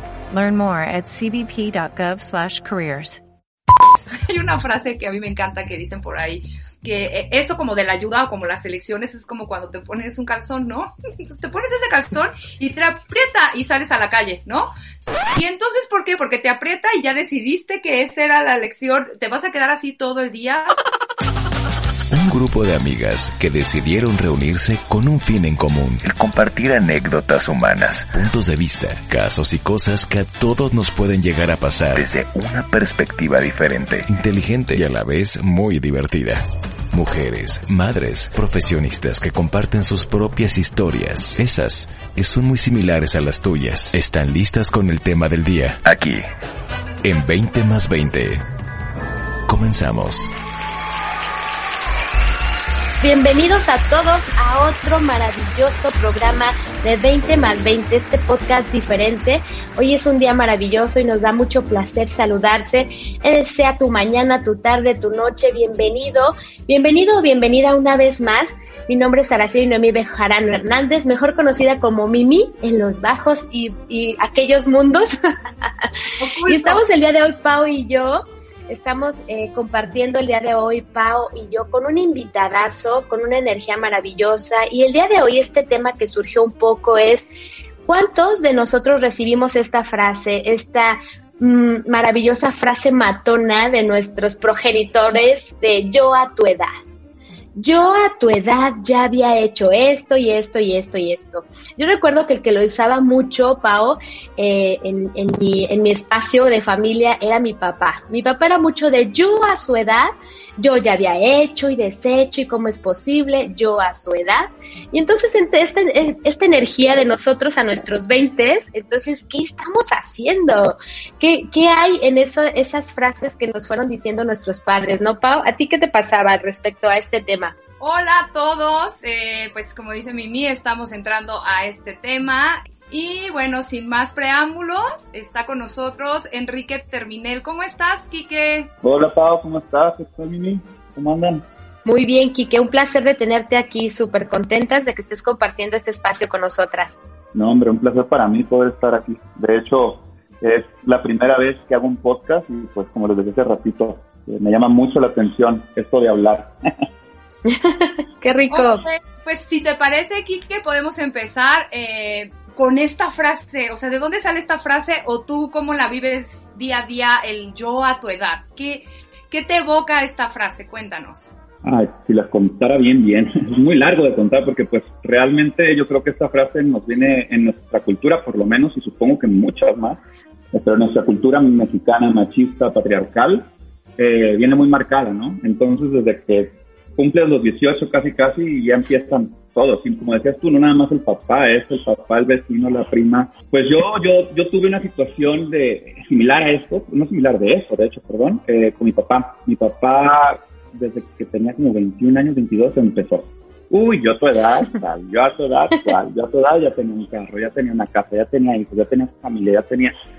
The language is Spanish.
Learn more at cbp.gov/careers. Hay una frase que a mí me encanta que dicen por ahí, que eh, eso como de la ayuda o como las elecciones es como cuando te pones un calzón, ¿no? te pones ese calzón y te aprieta y sales a la calle, ¿no? Y entonces, ¿por qué? Porque te aprieta y ya decidiste que esa era la elección, te vas a quedar así todo el día. Un grupo de amigas que decidieron reunirse con un fin en común. El compartir anécdotas humanas, puntos de vista, casos y cosas que a todos nos pueden llegar a pasar desde una perspectiva diferente, inteligente y a la vez muy divertida. Mujeres, madres, profesionistas que comparten sus propias historias. Esas que son muy similares a las tuyas. Están listas con el tema del día. Aquí, en 20 más 20. Comenzamos. Bienvenidos a todos a otro maravilloso programa de 20 más 20, este podcast diferente. Hoy es un día maravilloso y nos da mucho placer saludarte. Eh, sea tu mañana, tu tarde, tu noche, bienvenido. Bienvenido o bienvenida una vez más. Mi nombre es Araceli Noemí Bejarano Hernández, mejor conocida como Mimi en los bajos y, y aquellos mundos. y estamos el día de hoy, Pau y yo, Estamos eh, compartiendo el día de hoy, Pau y yo, con un invitadazo, con una energía maravillosa. Y el día de hoy este tema que surgió un poco es, ¿cuántos de nosotros recibimos esta frase, esta mm, maravillosa frase matona de nuestros progenitores de yo a tu edad? Yo a tu edad ya había hecho esto y esto y esto y esto. Yo recuerdo que el que lo usaba mucho, Pau, eh, en, en, mi, en mi espacio de familia era mi papá. Mi papá era mucho de yo a su edad yo ya había hecho y deshecho y cómo es posible, yo a su edad. Y entonces esta, esta energía de nosotros a nuestros 20, entonces, ¿qué estamos haciendo? ¿Qué, qué hay en eso, esas frases que nos fueron diciendo nuestros padres? ¿No, Pau? ¿A ti qué te pasaba respecto a este tema? Hola a todos, eh, pues como dice Mimi, estamos entrando a este tema y bueno, sin más preámbulos, está con nosotros Enrique Terminel. ¿Cómo estás, Quique? Hola, Pau, ¿cómo estás? ¿Cómo andan? Muy bien, Quique, un placer de tenerte aquí, súper contentas de que estés compartiendo este espacio con nosotras. No, hombre, un placer para mí poder estar aquí. De hecho, es la primera vez que hago un podcast y pues como les decía hace ratito, eh, me llama mucho la atención esto de hablar. Qué rico. pues si te parece, Quique, podemos empezar. Eh, con esta frase? O sea, ¿de dónde sale esta frase o tú cómo la vives día a día el yo a tu edad? ¿Qué, qué te evoca esta frase? Cuéntanos. Ay, si la contara bien, bien. Es muy largo de contar porque pues realmente yo creo que esta frase nos viene en nuestra cultura por lo menos y supongo que muchas más, pero nuestra cultura mexicana machista, patriarcal, eh, viene muy marcada, ¿no? Entonces desde que cumples los 18 casi casi ya empiezan todos, como decías tú, no nada más el papá, es el papá, el vecino, la prima. Pues yo, yo, yo tuve una situación de similar a esto, no similar de eso, de hecho, perdón, eh, con mi papá. Mi papá, desde que tenía como 21 años, 22, empezó. Uy, yo a tu edad, yo a tu edad, yo a tu edad ya tenía un carro, ya tenía una casa, ya tenía hijos, ya tenía familia, ya tenía...